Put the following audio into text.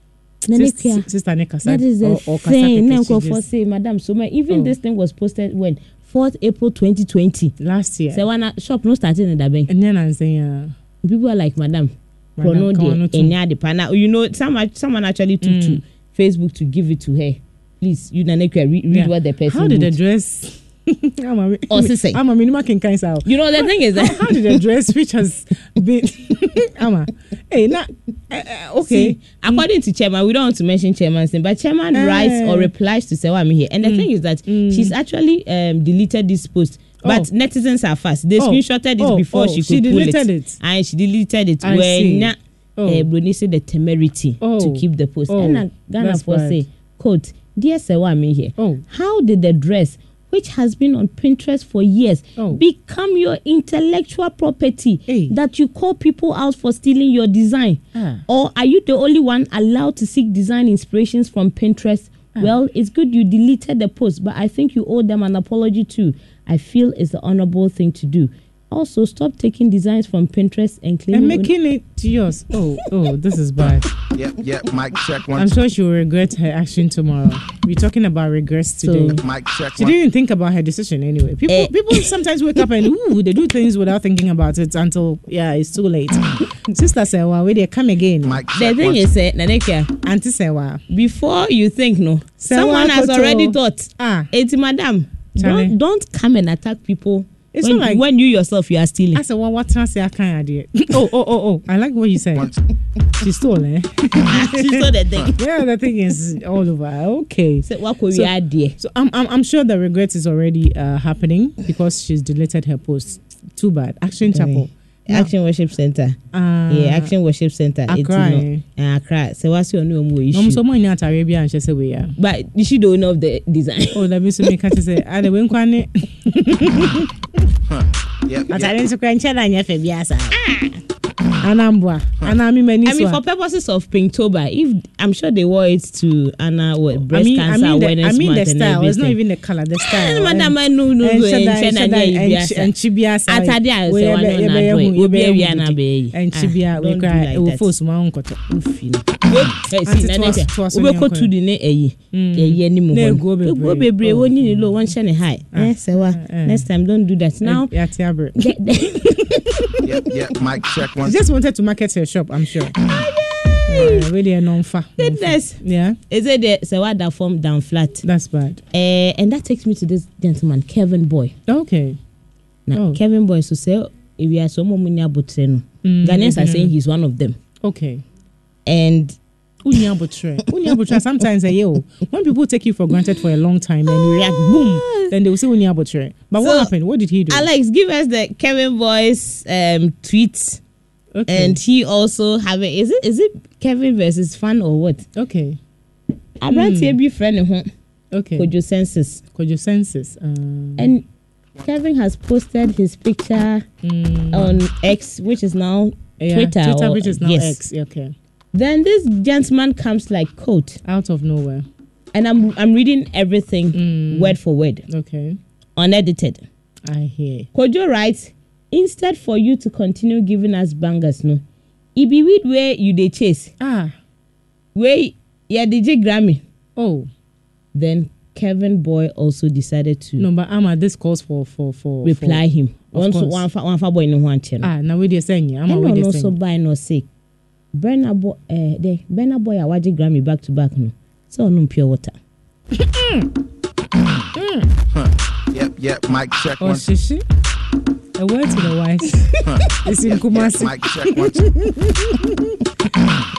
nanekua Sister Nika That is the or, or thing. Just- say, Madam, so my, even Oh. this thing was posted when 4th April 2020. last year. So when shop no starting in the bank, and then I'm saying, uh, people are like, Madam, Madam, chrono come on, no de too." enya de pana. You know, someone someone actually took to Facebook to give it to her. Please, you Nanekwa, read, read yeah. what the person. How did the wrote. dress? I'm a, Oh, sissy. I'm a minimum king kind of. You know the thing is that how did the dress, which has been, Ama, hey, now, uh, uh, okay, See, according to chairman, we don't want to mention chairman's name, but chairman Eh. writes or replies to Sewami here. And the Mm. thing is that she's actually um, deleted this post. But Oh. netizens are fast. They Oh. screenshotted it Oh, before oh, she could she deleted it. it. And she deleted it I when na, Oh. uh, Bruni said the temerity Oh. to keep the post. Oh, And uh, Ghana for say, quote, Dear Sewami here, Oh. how did the dress, which has been on Pinterest for years, Oh. become your intellectual property Hey. that you call people out for stealing your design? Ah. Or are you the only one allowed to seek design inspirations from Pinterest? Ah. Well, it's good you deleted the post, but I think you owe them an apology too. I feel it's the honorable thing to do. Also, stop taking designs from Pinterest and claiming. and making it yours. Oh, oh, this is bad. Yep, yep. Mic check one. I'm sure she will regret her action tomorrow. We're talking about regrets today. So- Mic check she one. didn't think about her decision anyway. People, Eh. people sometimes wake up and ooh, they do things without thinking about it until yeah, it's too late. Sister said, "Well, wait, there, come again." Mic the check thing one. is, uh, Nanekia, Auntie said, "Well, before you think, no, Say someone has Koto? already thought. ah, It's madam. Charlie. Don't, don't come and attack people. It's when, not like- when you yourself you are stealing. I said, well, what can I say? I can't idea. Oh, oh, oh, oh! I like what you said. She stole, eh? she saw the thing. yeah, the thing is all over. Okay. So what could So- we add there? So I'm, I'm, I'm sure the regret is already uh, happening because she's deleted her post. Too bad. Action Chapel. Now- Action Worship Center. Uh, yeah, Action Worship Center. Accra, It's, you know, uh, Accra. So what's your name? No, issue? so mo ni atare bi anhyɛ sɛ wei a. But you should know of the design. Oh, dabi so mi ka kyerɛ sɛ ade wei nkwa ne Yep, atare yep. nso kora nkyɛn na nyɛ fɛ bi asa. Anamboa. Ana mi mani I so mean, a. for purposes of Pinktober, if I'm sure they wore it to Anna what I breast mean, I cancer mean, the, awareness I mean the month and style. It's not everything. even the color, the style. Eh, madam, I know, no, no, ɛnhyɛ da- ɛnhyɛ ɛnhyɛ da- da- ɛnkyi- biasa. ɛnkyi biasa. Atade a Wei, sɛ yɛbɛ- wanyɛ yɛbɛyɛ ɔnadɔ hu- yi, obi yɛbɛyɛ awia hu na didi. abɛyɛ yi. ɛnkyi Ah, bia don't wei do kora like ɛwɔ that. fo so ma wo nkɔtɔ. Wofi no. Hey, Ante see, toa Nana so- Tia, toa so wobɛkɔ nyɛ tu de ne ɛyi ɛyi anim Na hɔ eguo no. bebree. eguo bebree Oh. wɔnyi ne low wɔnhyɛ ne high eh sɛ wa eh. next time don't do that now Yate abrɛ. the- the- Yep, yep. Mic check one. She just wanted to market her shop, I'm sure. Uh, really a non-fa. goodness Yeah, is it the sɛ wa da form down flat that's bad. eh and that takes me to this gentleman Kelvyn Boy Okay. na Oh. Kelvyn Boy so ewiase ɔmo mu ni abotire no Mm, Ghanaians are saying he's one of them Okay. and Unya abutre. Unya abutre. Sometimes eh, yo, when people take you for granted for a long time and you react, boom, then they will say unya abutre. But So, what happened? What did he do? Alex give us the Kelvyn Boy's um tweet okay. and he also have it is it is it Kevin versus fan or what okay. aberanteɛ bi frɛ ne ho Okay. kojo census Kojo census. Um, and Kevin has posted his picture mm, on X which is now yeah, Twitter Twitter, or- which is now yes. X. Okay. then this gentleman comes like quote Out of nowhere. and I'm I'm reading everything Mm. word for word Okay. unedited I hear. Kojo writes instead for you to continue giving us bangers no e be weed wey you dey chase Ah. wey yeah DJ Grammy Oh. then Kevin Boy also decided to No, but Ama, this calls for for for reply for, him Of one so fa one fa boy no ankyɛ no Ah, now we dey saying ya. Ama we ɛna dey ɔno nso saying. buy no say Burna Boy ɛɛ de Burna Boy a wagye Grammy back to back no sɛ ɔnom pure water Yep, yep. Mic check Oh, one. shishi. A word to the wise. It's in Kumasi. mic check one.